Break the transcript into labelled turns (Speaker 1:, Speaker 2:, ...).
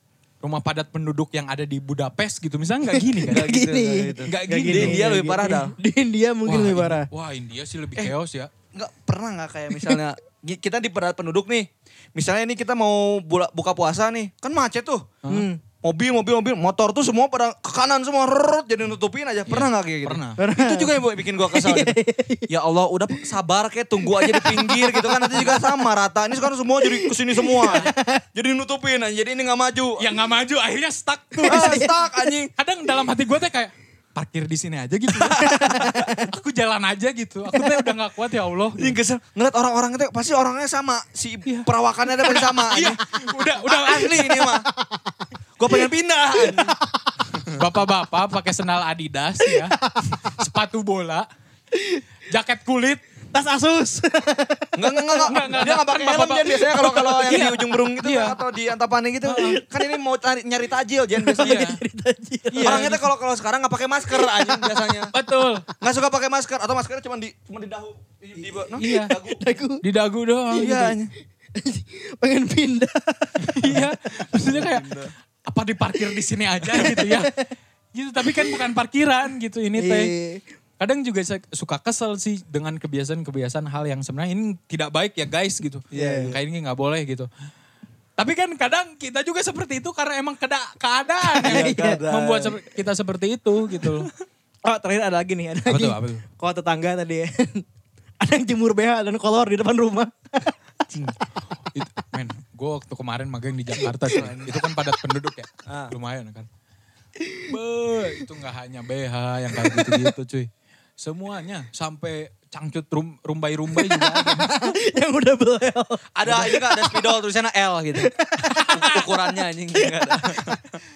Speaker 1: rumah padat penduduk yang ada di Budapest gitu, misalnya nggak gini kan?
Speaker 2: Nggak
Speaker 3: gitu,
Speaker 2: gini.
Speaker 3: nggak gitu.
Speaker 1: Nggak
Speaker 2: Nggak
Speaker 1: gini.
Speaker 3: Di India
Speaker 2: nggak
Speaker 3: lebih
Speaker 2: gini.
Speaker 3: parah dah.
Speaker 2: Di India mungkin
Speaker 1: Wah,
Speaker 2: lebih
Speaker 1: Ind-
Speaker 2: parah. Eh.
Speaker 1: Wah India sih lebih chaos ya.
Speaker 3: nggak pernah nggak kayak misalnya gi- kita di padat penduduk nih misalnya ini kita mau bula- buka puasa nih kan macet tuh
Speaker 2: Hmm.
Speaker 3: mobil mobil mobil motor tuh semua pada ke kanan semua rrrr, jadi nutupin aja pernah nggak kayak gitu
Speaker 1: Iya, pernah. Iya,
Speaker 3: itu juga yang bikin gua kesal gitu. ya Allah udah sabar kayak tunggu aja di pinggir gitu kan nanti juga sama rata ini sekarang semua jadi kesini semua jadi nutupin aja jadi ini nggak maju
Speaker 1: Yang Ya nggak maju akhirnya stuck tuh.
Speaker 3: ah, stuck anjing
Speaker 1: Kadang dalam hati gue teh kayak parkir di sini aja gitu. aku jalan aja gitu. Aku teh udah nggak kuat ya Allah.
Speaker 3: Ini Iya, kesel ngeliat orang-orang itu pasti orangnya sama si perawakannya ada pasti sama
Speaker 1: Iya,
Speaker 3: anjing.
Speaker 1: udah udah Iya.
Speaker 3: asli ini mah. Gue pengen pindah.
Speaker 1: Bapak-bapak pakai sendal Adidas ya. Sepatu bola. Jaket kulit.
Speaker 2: Tas Asus.
Speaker 3: Enggak, enggak, enggak.
Speaker 1: Enggak, enggak,
Speaker 3: Dia
Speaker 1: enggak.
Speaker 3: enggak pakai helm
Speaker 1: Bapak-
Speaker 3: Jen biasanya kalau kalau yang
Speaker 1: Iya.
Speaker 3: di ujung burung gitu
Speaker 1: Iya.
Speaker 3: atau di antapani gitu. Kan ini mau cari nyari tajil Jen
Speaker 1: Iya.
Speaker 3: biasanya.
Speaker 1: Iya.
Speaker 3: Orangnya tuh kalau kalau sekarang enggak pakai masker anjing biasanya.
Speaker 1: Betul.
Speaker 3: Enggak suka pakai masker atau maskernya cuma di cuma di dahu. Di, di, no?
Speaker 1: Iya.
Speaker 3: Dagu.
Speaker 2: Dagu.
Speaker 1: Di dagu doang.
Speaker 3: Iya.
Speaker 1: gitu.
Speaker 3: anjing.
Speaker 2: Pengen pindah.
Speaker 1: Iya. Maksudnya kayak apa diparkir di sini aja gitu ya. Gitu, tapi kan bukan parkiran gitu ini teh.
Speaker 2: Iya.
Speaker 1: Kadang juga saya suka kesel sih dengan kebiasaan-kebiasaan hal yang sebenarnya ini tidak baik ya guys gitu.
Speaker 2: Iya, iya.
Speaker 1: Kayak ini nggak boleh gitu. Tapi kan kadang kita juga seperti itu karena emang keda- keadaan yang
Speaker 2: Iya,
Speaker 3: keadaan.
Speaker 1: membuat seper- kita seperti itu gitu loh.
Speaker 2: Oh terakhir ada lagi nih, ada
Speaker 1: Apa
Speaker 2: lagi.
Speaker 1: tuh, apa tuh?
Speaker 2: Kalau tetangga tadi ya. ada yang jemur BH dan kolor di depan rumah.
Speaker 1: itu, men, gue waktu kemarin magang di Jakarta, cuy. itu kan padat penduduk ya,
Speaker 3: Ah.
Speaker 1: lumayan kan. Be, itu nggak hanya BH yang kayak gitu-gitu cuy. Semuanya sampai cangcut rum, rumbai-rumbai juga ada.
Speaker 2: yang udah belel.
Speaker 3: Ada ini enggak ada spidol tulisannya L gitu. Uk- Ukurannya anjing enggak ada.